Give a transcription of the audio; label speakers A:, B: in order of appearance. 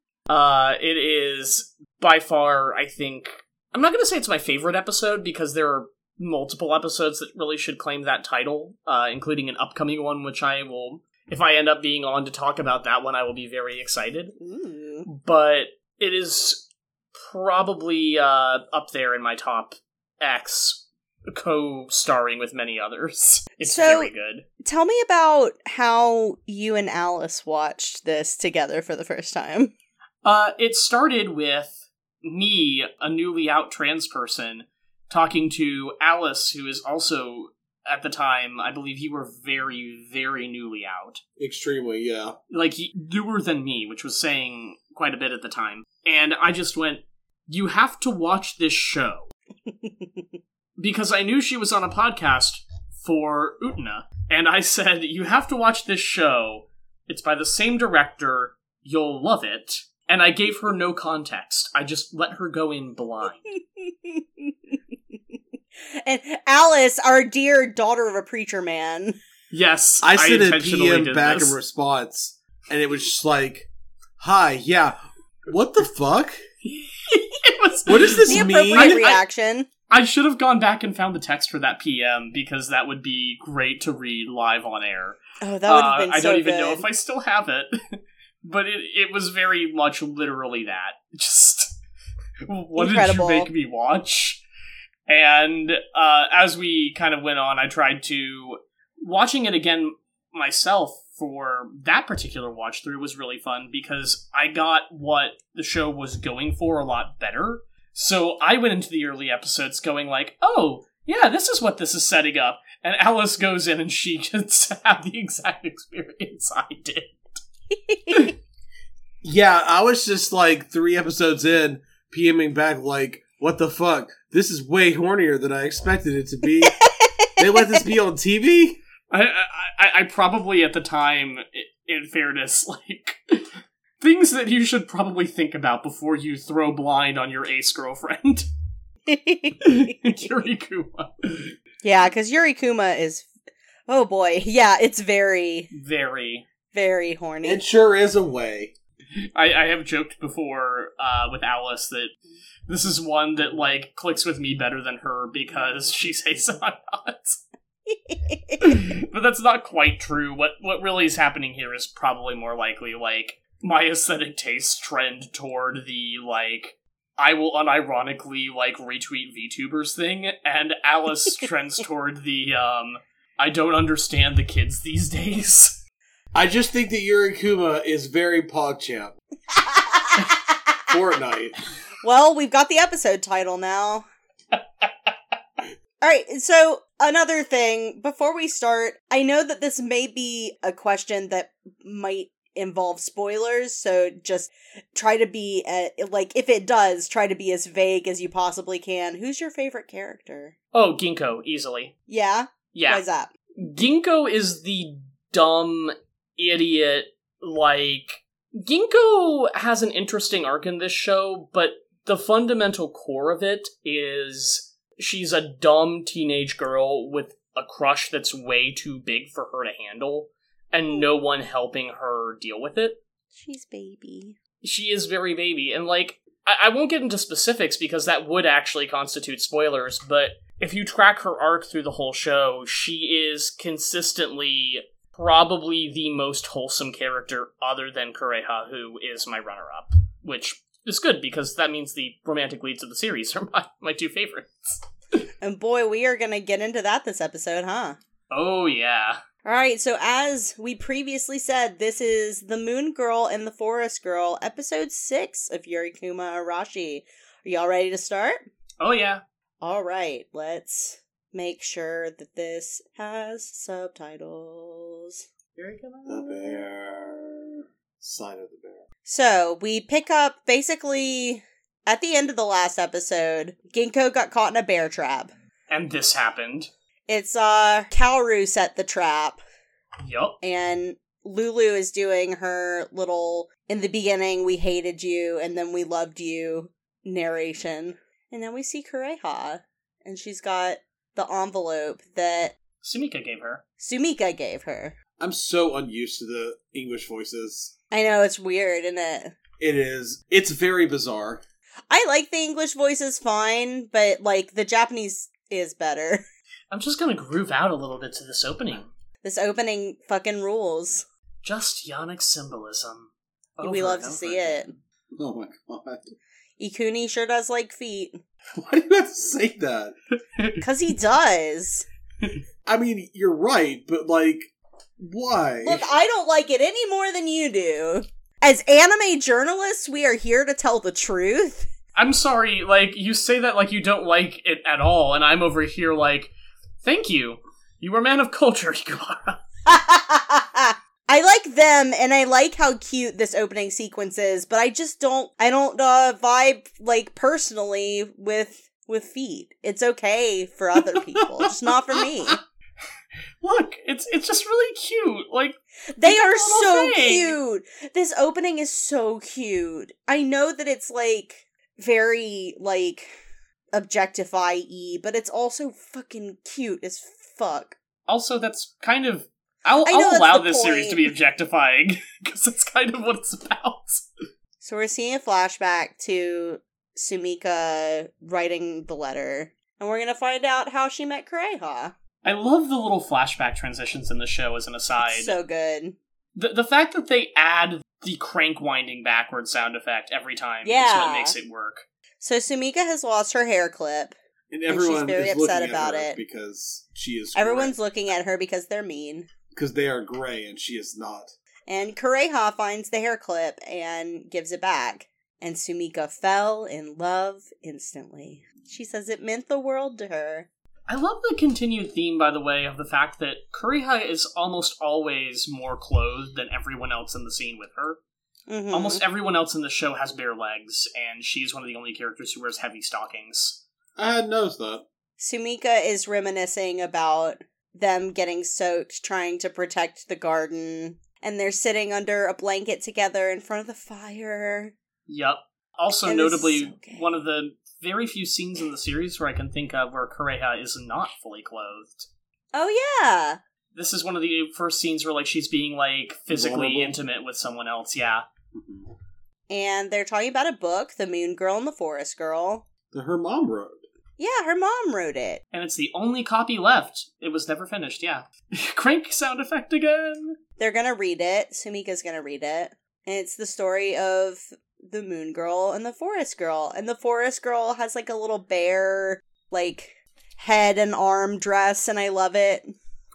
A: Uh, it is by far, I think, I'm not going to say it's my favorite episode because there are multiple episodes that really should claim that title, uh, including an upcoming one, which I will, if I end up being on to talk about that one, I will be very excited.
B: Ooh.
A: But it is probably uh, up there in my top X, co-starring with many others. It's
B: So-
A: very good.
B: Tell me about how you and Alice watched this together for the first time.
A: Uh, it started with me, a newly out trans person, talking to Alice, who is also at the time, I believe you were very, very newly out.
C: Extremely, yeah.
A: Like he- newer than me, which was saying quite a bit at the time. And I just went, "You have to watch this show." because I knew she was on a podcast for Utena, and I said, "You have to watch this show. It's by the same director. You'll love it." And I gave her no context. I just let her go in blind.
B: and Alice, our dear daughter of a preacher man.
A: Yes,
C: I sent a PM back
A: this.
C: in response, and it was just like, "Hi, yeah, what the fuck?
A: it was,
C: What does this
B: The
C: mean?"
B: appropriate
A: I-
B: reaction.
A: I should have gone back and found the text for that PM because that would be great to read live on air.
B: oh, that would have
A: Uh,
B: been
A: I
B: so
A: don't even
B: good.
A: know if I still have it, but it it was very much literally that. Just what
B: Incredible.
A: did you make me watch? And uh, as we kind of went on, I tried to watching it again myself for that particular watch through was really fun because I got what the show was going for a lot better. So I went into the early episodes going like, "Oh, yeah, this is what this is setting up." And Alice goes in and she gets have the exact experience I did.
C: Yeah, I was just like three episodes in, PMing back like, "What the fuck? This is way hornier than I expected it to be." they let this be on TV.
A: I, I, I probably at the time, in fairness, like things that you should probably think about before you throw blind on your ace girlfriend, Kirikuma.
B: yeah, because Yuri Kuma is. Oh boy, yeah, it's very.
A: Very.
B: Very horny.
C: It sure is a way.
A: I, I have joked before uh, with Alice that this is one that like clicks with me better than her because she's a not. but that's not quite true. What what really is happening here is probably more likely like my aesthetic tastes trend toward the like I will unironically like retweet VTubers thing, and Alice trends toward the um I don't understand the kids these days.
C: I just think that Yuri Kuma is very PogChamp. Fortnite.
B: Well, we've got the episode title now. All right, so another thing before we start, I know that this may be a question that might involve spoilers, so just try to be uh, like if it does, try to be as vague as you possibly can. Who's your favorite character?
A: Oh, Ginkgo, easily.
B: Yeah?
A: Yeah.
B: Why's that?
A: Ginkgo is the dumb idiot like Ginkgo has an interesting arc in this show, but the fundamental core of it is she's a dumb teenage girl with a crush that's way too big for her to handle and no one helping her deal with it.
B: She's baby.
A: She is very baby, and like, I, I won't get into specifics because that would actually constitute spoilers, but if you track her arc through the whole show, she is consistently probably the most wholesome character other than Kureha, who is my runner up, which is good because that means the romantic leads of the series are my, my two favorites.
B: And boy, we are going to get into that this episode, huh?
A: Oh, yeah.
B: All right, so as we previously said, this is The Moon Girl and the Forest Girl, episode 6 of Yurikuma Arashi. Are y'all ready to start?
A: Oh, yeah.
B: All right, let's make sure that this has subtitles.
C: The bear. Sign of the bear.
B: So we pick up basically at the end of the last episode. Ginkgo got caught in a bear trap.
A: And this happened.
B: It's uh Kaoru set the trap,
A: Yup.
B: and Lulu is doing her little in the beginning we hated you and then we loved you narration. And then we see Kureha, and she's got the envelope that
A: Sumika gave her.
B: Sumika gave her.
C: I'm so unused to the English voices.
B: I know it's weird, isn't it?
C: It is. It's very bizarre.
B: I like the English voices fine, but like the Japanese is better.
A: I'm just gonna groove out a little bit to this opening.
B: This opening fucking rules.
A: Just yonic symbolism.
B: we love to see it.
C: Oh my god.
B: Ikuni sure does like feet.
C: Why do you have to say that?
B: Because he does.
C: I mean, you're right, but like, why?
B: Look, I don't like it any more than you do. As anime journalists, we are here to tell the truth.
A: I'm sorry, like, you say that like you don't like it at all, and I'm over here like, thank you. You were a man of culture, Ikuhara.
B: I like them and I like how cute this opening sequence is, but I just don't I don't uh vibe like personally with with feet. It's okay for other people, just not for me.
A: Look, it's it's just really cute. Like,
B: They are so
A: thing.
B: cute. This opening is so cute. I know that it's like very like objectify y, but it's also fucking cute as fuck.
A: also, that's kind of. I'll, I'll allow this series to be objectifying, because that's kind of what it's about.
B: So we're seeing a flashback to Sumika writing the letter, and we're gonna find out how she met Kureha.
A: I love the little flashback transitions in the show as an aside.
B: So good.
A: the, the fact that they add the crank winding backwards sound effect every time is
B: Yeah.
A: what makes it work.
B: So Sumika has lost her hair clip.
C: and
B: she's
C: everyone
B: very
C: is
B: upset
C: looking
B: about
C: at her
B: it.
C: because she is.
B: Everyone's looking at her because they're mean.
C: because they are gray and she is not.
B: And Kureha finds the hair clip and gives it back. And Sumika fell in love instantly. She says it meant the world to her.
A: I love the continued theme, by the way, of the fact that Kureha is almost always more clothed than everyone else in the scene with her.
B: Mhm.
A: Almost everyone else in the show has bare legs, and she's one of the only characters who wears heavy stockings.
C: I had noticed that.
B: Sumika is reminiscing about them getting soaked trying to protect the garden. And they're sitting under a blanket together in front of the fire.
A: Yup. Also,
B: And
A: notably,
B: so
A: one of the very few scenes in the series where I can think of where Kureha is not fully clothed.
B: Oh, yeah.
A: This is one of the first scenes where like she's being like physically
C: Vulnerable.
A: intimate with someone else. Yeah.
C: Mhm.
B: And they're talking about a book, The Moon Girl and the Forest Girl.
C: That her mom wrote.
B: Yeah, her mom wrote it.
A: And it's the only copy left. It was never finished, yeah. Crank sound effect again.
B: They're gonna read it. Sumika's gonna read it. And it's the story of the Moon Girl and the Forest Girl. And the Forest Girl has like a little bear, like, head and arm dress, and I love it.